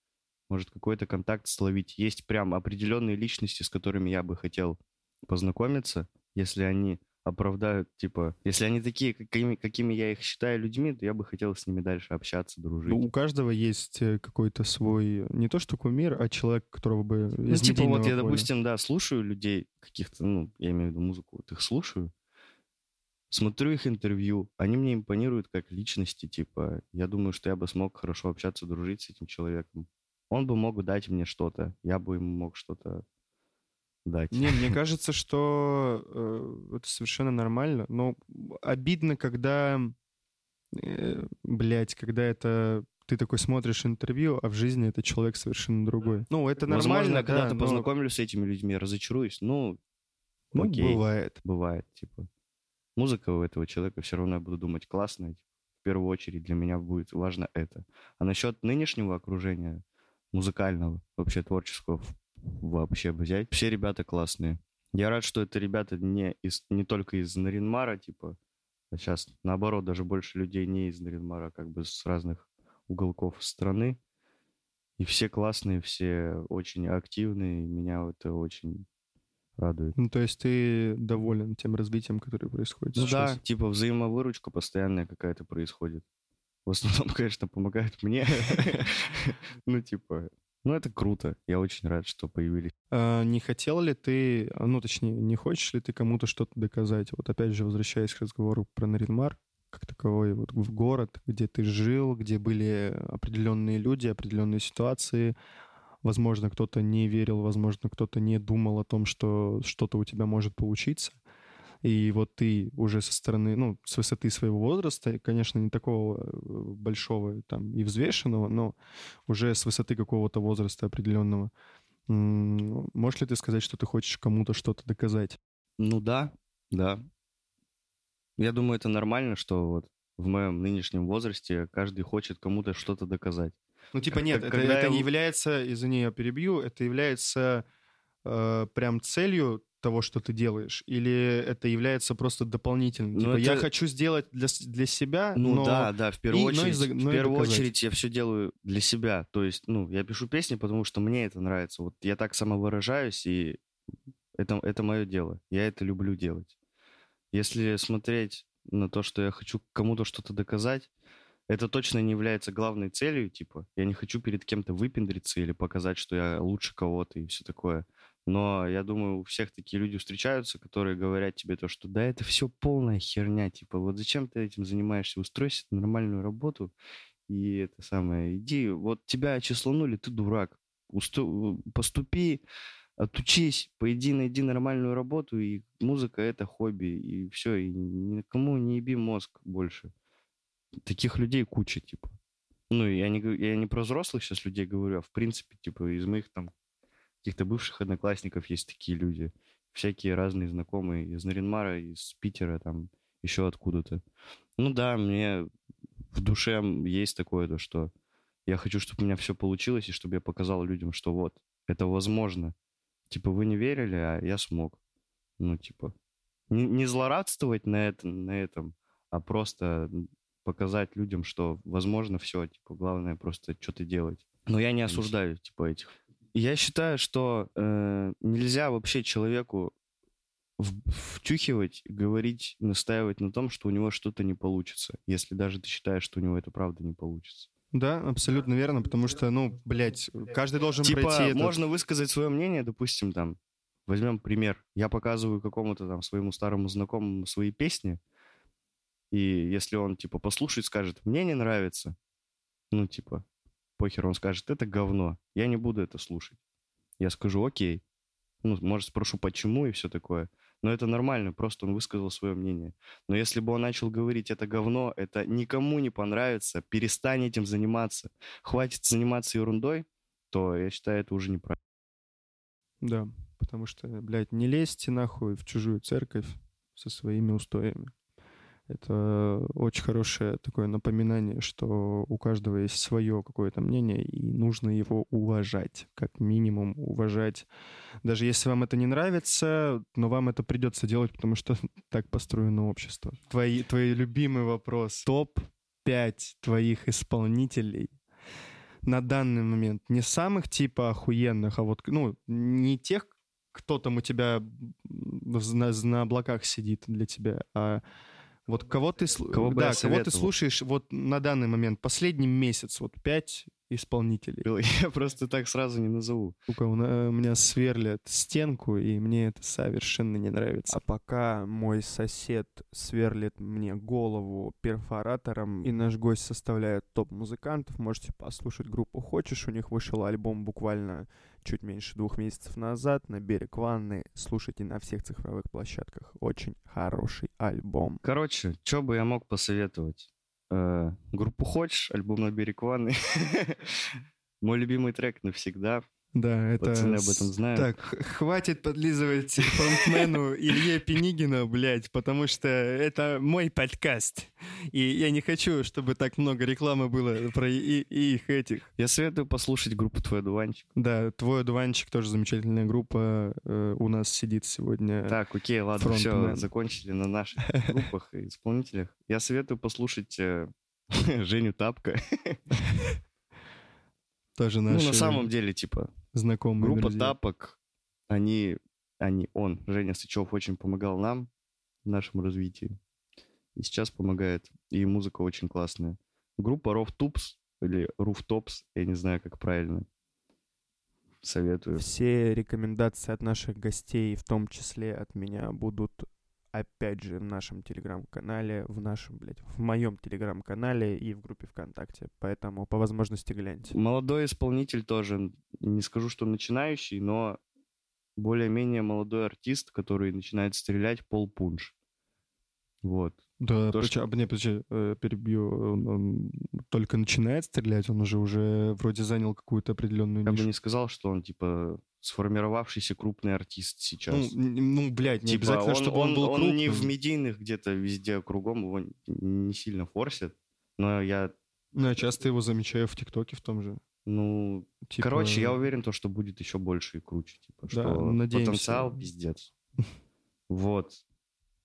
Может, какой-то контакт словить. Есть прям определенные личности, с которыми я бы хотел познакомиться, если они оправдают, типа, если они такие, какими, какими я их считаю людьми, то я бы хотел с ними дальше общаться, дружить. Ну, у каждого есть э, какой-то свой, не то что кумир, а человек, которого бы Ну, типа, вот я, поля. допустим, да, слушаю людей каких-то, ну, я имею в виду музыку, вот их слушаю, смотрю их интервью, они мне импонируют как личности, типа, я думаю, что я бы смог хорошо общаться, дружить с этим человеком. Он бы мог дать мне что-то, я бы ему мог что-то дать. Не, мне кажется, что э, это совершенно нормально. Но обидно, когда, э, блядь, когда это ты такой смотришь интервью, а в жизни это человек совершенно другой. Ну, это Возможно, нормально, я когда-то да, но- познакомлюсь с этими людьми, разочаруюсь. Ну, ну, окей. бывает. бывает, типа. Музыка у этого человека все равно я буду думать классная. типа. В первую очередь для меня будет важно это. А насчет нынешнего окружения, музыкального, вообще творческого, вообще взять, все ребята классные. Я рад, что это ребята не, из, не только из Наринмара, типа, а сейчас, наоборот, даже больше людей не из Наринмара, а как бы с разных уголков страны. И все классные, все очень активные, меня это очень радует. Ну, то есть ты доволен тем развитием, которое происходит Ну сейчас? да, типа взаимовыручка постоянная какая-то происходит. В основном, конечно, помогают мне. Ну, типа, ну это круто. Я очень рад, что появились. А не хотел ли ты, а, ну, точнее, не хочешь ли ты кому-то что-то доказать? Вот опять же, возвращаясь к разговору про Наринмар, как таковой, вот в город, где ты жил, где были определенные люди, определенные ситуации. Возможно, кто-то не верил, возможно, кто-то не думал о том, что что-то у тебя может получиться. и вот ты уже со стороны, ну, с высоты своего возраста, конечно, не такого э, большого там и взвешенного, но уже с высоты какого-то возраста определенного, можешь ли ты сказать, что ты хочешь кому-то что-то доказать? Ну да, да. Я думаю, это нормально, что вот в моем нынешнем возрасте каждый хочет кому-то что-то доказать. Ну, типа, нет, это, это я... не является, извини, я перебью, это является э, прям целью того, что ты делаешь, или это является просто дополнительным? Ну, типа, это... я хочу сделать для, для себя, Ну но... да, да, в первую и, очередь, но и, но в первую очередь я все делаю для себя. То есть, ну, я пишу песни, потому что мне это нравится. Вот я так самовыражаюсь, и это, это мое дело. Я это люблю делать. Если смотреть на то, что я хочу кому-то что-то доказать, это точно не является главной целью, типа, я не хочу перед кем-то выпендриться или показать, что я лучше кого-то и все такое. Но я думаю, у всех такие люди встречаются, которые говорят тебе то, что да, это все полная херня, типа, вот зачем ты этим занимаешься, устройся нормальную работу, и это самое, иди, вот тебя числанули, ты дурак, Усту... поступи, отучись, пойди, найди нормальную работу, и музыка — это хобби, и все, и никому не еби мозг больше. Таких людей куча, типа. Ну, я не, я не про взрослых сейчас людей говорю, а в принципе, типа, из моих там каких-то бывших одноклассников есть такие люди. Всякие разные знакомые из Наринмара, из Питера, там, еще откуда-то. Ну да, мне в душе есть такое, то, что я хочу, чтобы у меня все получилось, и чтобы я показал людям, что вот, это возможно. Типа, вы не верили, а я смог. Ну, типа, не, не злорадствовать на, это, на этом, а просто показать людям, что возможно все, типа, главное просто что-то делать. Но я не осуждаю, типа, этих я считаю, что э, нельзя вообще человеку втюхивать, говорить, настаивать на том, что у него что-то не получится, если даже ты считаешь, что у него это правда не получится. Да, абсолютно верно, потому что, ну, блядь, каждый должен типа, пройти этот... можно высказать свое мнение, допустим, там, возьмем пример. Я показываю какому-то там своему старому знакомому свои песни, и если он, типа, послушает, скажет, мне не нравится, ну, типа, похер, он скажет, это говно, я не буду это слушать. Я скажу, окей. Ну, может, спрошу, почему и все такое. Но это нормально, просто он высказал свое мнение. Но если бы он начал говорить, это говно, это никому не понравится, перестань этим заниматься, хватит заниматься ерундой, то я считаю, это уже неправильно. Да, потому что, блядь, не лезьте нахуй в чужую церковь со своими устоями. Это очень хорошее такое напоминание, что у каждого есть свое какое-то мнение, и нужно его уважать, как минимум уважать. Даже если вам это не нравится, но вам это придется делать, потому что так построено общество. Твои, твой любимый вопрос. Топ-5 твоих исполнителей на данный момент. Не самых типа охуенных, а вот, ну, не тех, кто там у тебя на, на облаках сидит для тебя, а вот кого ты, кого да, кого ты слушаешь вот на данный момент, последний месяц, вот пять исполнителей. Я просто так сразу не назову. Сука, у меня сверлят стенку, и мне это совершенно не нравится. А пока мой сосед сверлит мне голову перфоратором, и наш гость составляет топ музыкантов, можете послушать группу «Хочешь». У них вышел альбом буквально чуть меньше двух месяцев назад на берег ванны. Слушайте на всех цифровых площадках. Очень хороший альбом. Короче, что бы я мог посоветовать? Э, группу «Хочешь», альбом на берег ванны. Мой любимый трек навсегда. Да, это... Пацаны об этом знают. Так, хватит подлизывать фронтмену Илье Пенигина, блядь, потому что это мой подкаст. И я не хочу, чтобы так много рекламы было про и, и их этих. Я советую послушать группу «Твой одуванчик». Да, «Твой одуванчик» тоже замечательная группа. Э, у нас сидит сегодня Так, окей, ладно, фронтмен. все, закончили на наших группах и исполнителях. Я советую послушать э, Женю Тапка. Тоже наши... Ну, на самом деле, типа, знакомые Группа друзья. тапок, они, они, он, Женя Сычев, очень помогал нам в нашем развитии. И сейчас помогает. И музыка очень классная. Группа Rooftops или Rooftops, я не знаю, как правильно. Советую. Все рекомендации от наших гостей, в том числе от меня, будут опять же, в нашем телеграм-канале, в нашем, блядь, в моем телеграм-канале и в группе ВКонтакте. Поэтому по возможности гляньте. Молодой исполнитель тоже, не скажу, что начинающий, но более-менее молодой артист, который начинает стрелять Пол Пунш. Вот. Да, То, почему, что- не, подожди, э, перебью. Он, он только начинает стрелять, он уже уже вроде занял какую-то определенную Я бы нишу. не сказал, что он, типа, сформировавшийся крупный артист сейчас. Ну, ну, блядь, не Типа, обязательно, чтобы он, был он крупным. не в медийных где-то везде кругом, его не сильно форсит. Но я, Ну, я часто его замечаю в ТикТоке в том же. ну, Типа, короче, я уверен, то, что будет еще больше и круче. Типа, Да, что надеемся. потенциал пиздец. Вот.